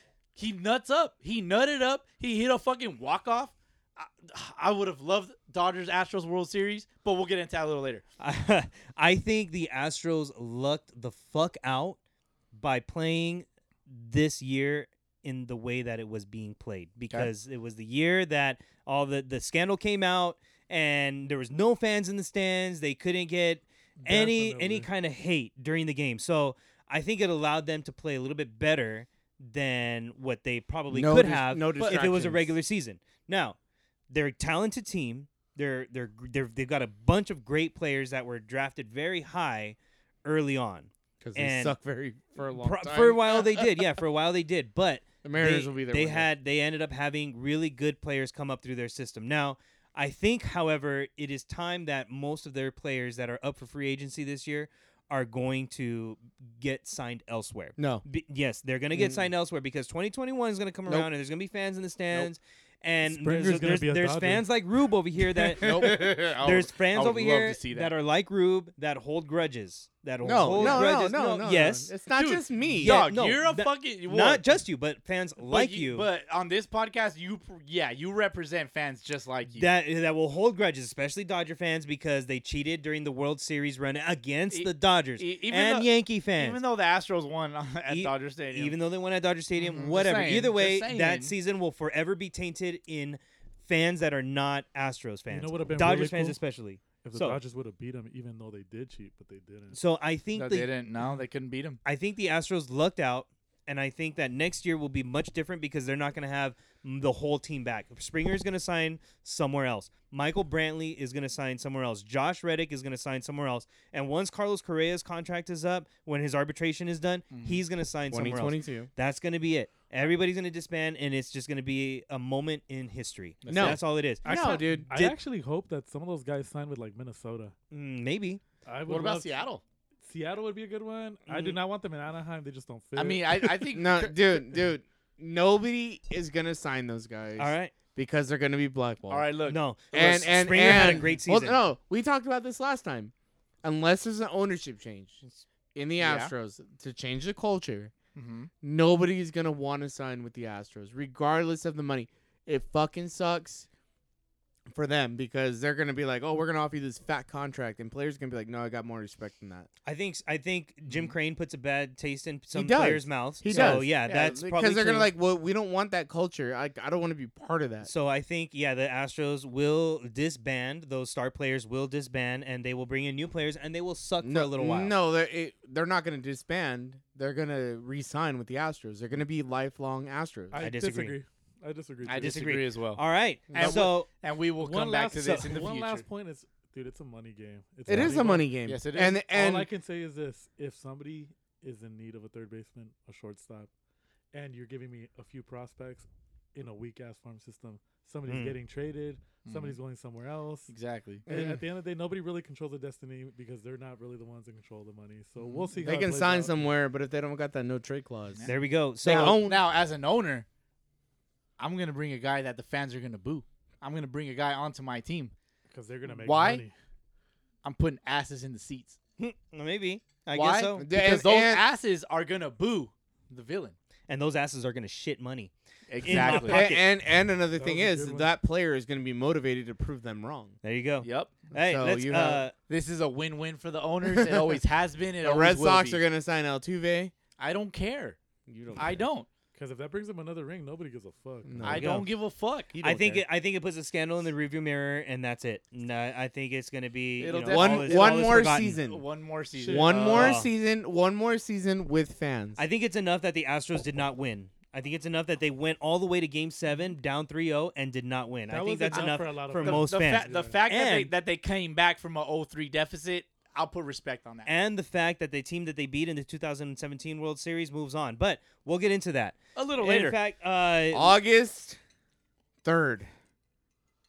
He nuts up. He nutted up. He hit a fucking walk off. I, I would have loved Dodgers Astros World Series, but we'll get into that a little later. I, I think the Astros lucked the fuck out by playing this year in the way that it was being played because it was the year that all the the scandal came out and there was no fans in the stands. They couldn't get any any Definitely. kind of hate during the game. So I think it allowed them to play a little bit better than what they probably No could dis- have no if it was a distractions. regular season. Now, they're a talented team. They're they're they're they've got a bunch of great players that were drafted very high early on. Because and- they suck very for a long Pro- time. for a while they did, yeah, for a while they did, but the Mariners they, will be there. they had they ended up having really good players come up through their system. Now, I think, however, it is time that most of their players that are up for free agency this year are going to get signed elsewhere. no. Be- yes, they're going to get Mm. signed elsewhere because 2021 is going to come Nope. around and there's going to be fans in the stands. And Springer's there's, gonna there's, be a there's Dodger. fans like Rube over here that Nope. I would- there's I fans would over love here to see that. are like Rube that hold grudges. That No, hold no, no, grudges. no, no. Yes, It's not Dude, just me. yeah, Dog, no, you're a that- fucking well, not just you, but fans but like you. But on this podcast, you pr- yeah, you represent fans just like you. that that will hold grudges, especially Dodger fans, because they cheated during the World Series run against E- the Dodgers e- even and though- Yankee fans. Even though the Astros won at E- Dodger Stadium, even though they won at Dodger Stadium, Mhm. Just whatever. saying, Either just way, saying. that season will forever be tainted in fans that are not Astros fans. know would've been Dodgers really fans cool? especially. If the So- Dodgers would have beat them, even though they did cheat, but they didn't. So I think No, the they didn't. No, they couldn't beat him. I think the Astros lucked out, and I think that next year will be much different because they're not going to have m- the whole team back. Springer is going to sign somewhere else. Michael Brantley is going to sign somewhere else. Josh Reddick is going to sign somewhere else. And once Carlos Correa's contract is up, when his arbitration is done, he's going to sign somewhere else. 2022. That's going to be it. Everybody's going to disband, and it's just going to be a moment in history. No. that's all it is. No, dude. I Did- actually hope that some of those guys signed with like Minnesota. Mm, Maybe. I would What about love- Mm. Seattle? Seattle would be a good one. I do Mhm. not want them in Anaheim. They just don't fit. I mean, I, I think No, dude, dude. Nobody is gonna sign those guys. All right. Because they're gonna be blackballed. All right, look. No. And and Springer and had a great season. Well, no, we talked about this last time. Unless there's an ownership change in the Yeah. Astros to change the culture, Mm-hmm. hmm nobody's gonna want to sign with the Astros, regardless of the money. It fucking sucks for them because they're gonna be like, "Oh, we're gonna offer you this fat contract," and players gonna be like, "No, I got more respect than that." I think I think Jim Crane puts a bad taste in some Mm-hmm. does. players' mouths. He so, does. Yeah, that's because probably they're true. gonna like, "Well, we don't want that culture. I, I don't want to be part of that." So I think yeah, the Astros will disband those star players will disband, and they will bring in new players, and they will suck for a little while. No, they're it, they're not gonna disband. They're gonna re-sign with the Astros. They're gonna be lifelong Astros. I, I disagree. disagree. I disagree. I too. disagree, Disagree. as well. All right. And so And we will One come back last- to this in the one future. last point is, dude, it's a money game. It's it is a volleyball. money game. Yes, it is. And and all I can say is this: if somebody is in need of a third baseman, a shortstop, and you're giving me a few prospects in a weak ass farm system, somebody's Mm. getting traded, somebody's going somewhere else. exactly. And at the end of the day, nobody really controls the destiny because they're not really the ones that control the money. So we'll see. they how it can plays sign out. somewhere, but if they don't got that no trade clause, there we go. So They now, own- now, as an owner, I'm gonna bring a guy that the fans are gonna boo. I'm gonna bring a guy onto my team. because they're gonna make Why? money. I'm putting asses in the seats. oh. maybe I Why? guess so. And- Because those and- asses are gonna boo the villain. And those asses are gonna shit money. Exactly. In my and, pocket. and and another That thing was a is good one. that player is going to be motivated to prove them wrong. There you go. yep. Hey, So let's you have- uh, This is a win-win for the owners. It always has been. It The always Red will Sox be. are going to sign Altuve. I don't care. You don't. I don't. Because if that brings them another ring, nobody gives a fuck. No. I you go. don't give a fuck. I think it, I think it puts a scandal in the rearview mirror, and that's it. No, I think it's gonna be you It'll know, definitely- all one is- all one is more forgotten. season. One more season. One more Uh, season. One more season with fans. I think it's enough that the Astros did not win. I think it's enough that they went all the way to Game Seven, down 3-0, and did not win. I That think was that's enough enough for a lot of for fans. most the fans. fa- the fact that they, And- that they came back from a 0-3 deficit, I'll put respect on that. and the fact that the team that they beat in the 2017 World Series moves on. But we'll get into that a little In later. fact, uh, August third.